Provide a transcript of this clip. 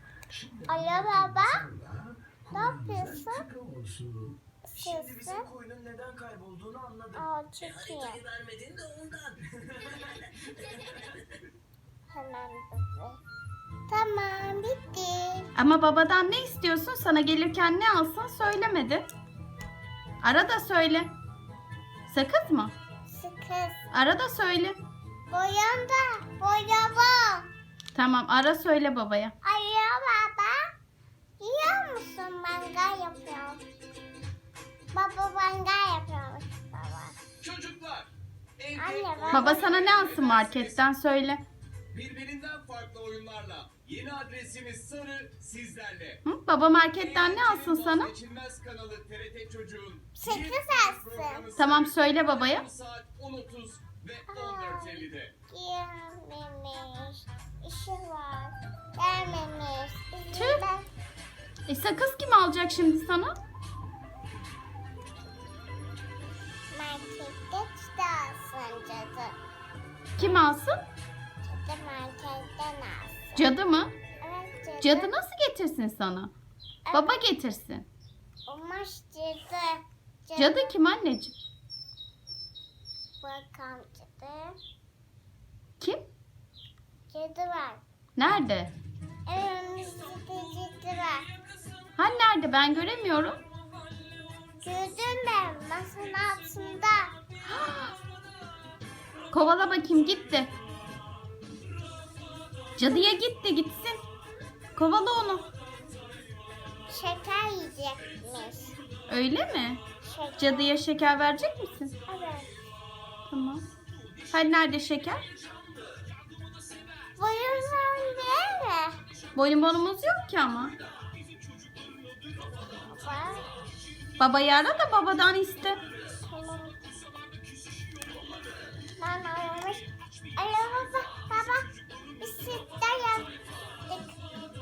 Şimdi Alo baba. Ne kulağınızdan yapıyorsun? tıka olsun. Şimdi Sesi. bizim koyunun neden kaybolduğunu anladım. Aa çok iyi. haritayı vermedin de ondan. Hemen bebe. Tamam bitti. Ama babadan ne istiyorsun? Sana gelirken ne alsın söylemedin. Ara da söyle. Sakız mı? Sıkız. Ara da söyle. Boyanda. Boyama. Tamam ara söyle babaya. Alo baba. Yiyor musun? Mangal yapıyorum. Baba mangal yapıyormuş baba. Çocuklar, evde Anne, ben- Baba sana ne alsın marketten söyle. birbirinden farklı oyunlarla yeni adresimiz Sarı sizlerle. Hı? Baba marketten ne alsın sana? Vazgeçilmez kanalı TRT Çocuğun Sekiz yeni alsın. programı Tamam söyle babaya. Saat 10.30 ve 14.50'de. Gelmemiş. İşi var. Gelmemiş. Tüh. E sakız kim alacak şimdi sana? Markette çıta alsın cadı. Kim alsın? Cadı marketten alsın. Cadı mı? Evet cadı. Cadı nasıl getirsin sana? Baba getirsin. Olmuş cadı. Cadı kim anneciğim? Bakalım cadı. Kim? Cadı var. Nerede? Evimizde cadı var. Ha nerede? Ben göremiyorum. Gördün mü? Masanın altında. Kovala bakayım gitti. Cadıya gitti gitsin. Kovala onu. Şeker yiyecekmiş. Öyle mi? Şeker. Cadıya şeker verecek misin? Evet. Hadi nerede şeker? Buyurun değil mi? Bonibonumuz yok ki ama. Baba. Babayı ara da babadan iste.